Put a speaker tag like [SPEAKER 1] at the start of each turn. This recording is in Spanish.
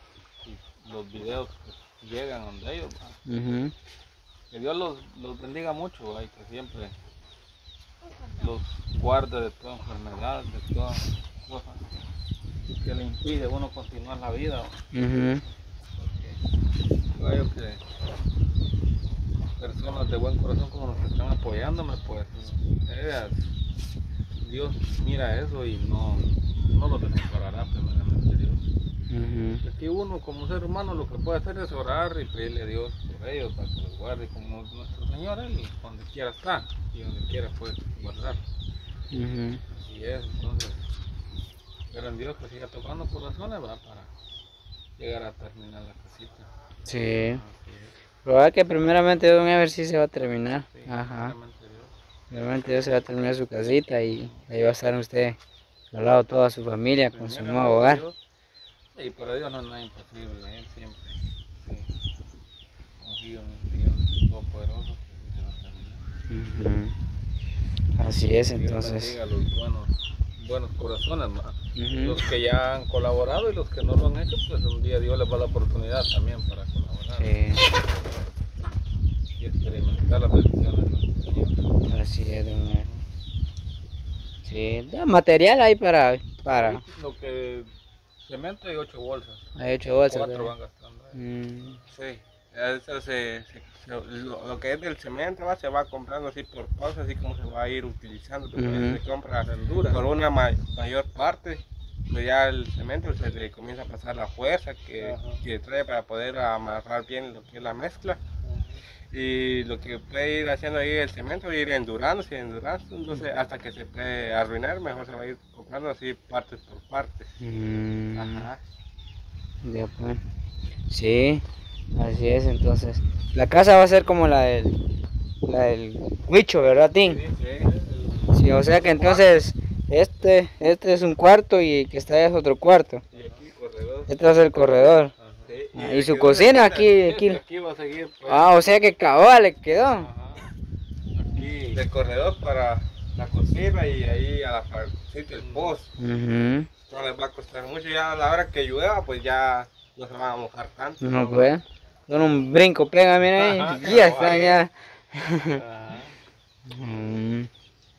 [SPEAKER 1] y los videos que llegan donde ellos. Que Dios los, los bendiga mucho ¿verdad? y que siempre los guarde de toda enfermedad, de toda cosa que le impide a uno continuar la vida. Creo que personas de buen corazón como los que están apoyándome, pues ellas, Dios mira eso y no, no los desamparará primeramente Dios. Aquí uno como ser humano lo que puede hacer es orar y pedirle a Dios por ellos para que los guarde como nuestro Señor, Él donde quiera está y donde quiera puede guardar.
[SPEAKER 2] Ujú.
[SPEAKER 1] Así es, entonces, pero en Dios que siga tocando corazones va para llegar a terminar la casita.
[SPEAKER 2] Sí.
[SPEAKER 1] Así es.
[SPEAKER 2] Pero va que primeramente don Ever sí se va a terminar.
[SPEAKER 1] Sí,
[SPEAKER 2] Ajá.
[SPEAKER 1] primeramente Dios.
[SPEAKER 2] Dios se va a terminar su casita y ahí va a estar usted al lado de toda su familia con su nuevo hogar.
[SPEAKER 1] Dios, Y para Dios no es nada imposible, Él siempre. Sí. Confío en el Dios Todopoderoso que se va a terminar.
[SPEAKER 2] Ujú. Así es,
[SPEAKER 1] Dios
[SPEAKER 2] entonces.
[SPEAKER 1] bendiga a los buenos, buenos corazones, ma.
[SPEAKER 2] Ujú.
[SPEAKER 1] los que ya han colaborado y los que no lo han hecho, pues un día Dios les va la oportunidad también para colaborar
[SPEAKER 2] Sí,
[SPEAKER 1] y experimentar las bendiciones Señor.
[SPEAKER 2] así es, don. Sí, material ahí para, para.
[SPEAKER 1] Lo que cemento y ocho bolsas,
[SPEAKER 2] Hay ocho bolsas.
[SPEAKER 1] cuatro
[SPEAKER 2] ¿verdad?
[SPEAKER 1] van gastando. ahí.
[SPEAKER 2] Mm,
[SPEAKER 3] Sí, eso se, se- se- lo, lo que es del cemento ¿va? se va comprando así por pausas, así como se va a ir utilizando. Después
[SPEAKER 2] Ujú.
[SPEAKER 3] se compra por una ma- mayor parte, pues ya el cemento se le comienza a pasar la fuerza que, que trae para poder amarrar bien lo que es la mezcla. Y lo que puede ir haciendo ahí el cemento, ir endurándose endurándose, entonces hasta que se puede arruinar, mejor se va a ir comprando así partes por partes.
[SPEAKER 2] mm,
[SPEAKER 3] Ajá.
[SPEAKER 2] ya pues. Sí, así es, entonces. La casa va a ser como la del. La del Huicho, ¿verdad, Tim?
[SPEAKER 3] Sí, sí.
[SPEAKER 2] Sí, o sea que entonces. Este, este es un cuarto y el que está es otro cuarto.
[SPEAKER 3] Y aquí corredor.
[SPEAKER 2] Este ser el corredor.
[SPEAKER 3] Sí,
[SPEAKER 2] Ah, y su cocina aquí- aquí.
[SPEAKER 3] Aquí va a seguir. pues.
[SPEAKER 2] Ah, o sea que cabal le quedó.
[SPEAKER 1] Ajá. Aquí
[SPEAKER 3] del corredor para la cocina y ahí a la partecita el post.
[SPEAKER 2] Ujú.
[SPEAKER 3] No les va a costar mucho. Ya a la hora que llueva, pues ya no se van a mojar tanto.
[SPEAKER 2] No pues. Son un brinco, pega, mira ahí. Ya está, ya. Mm.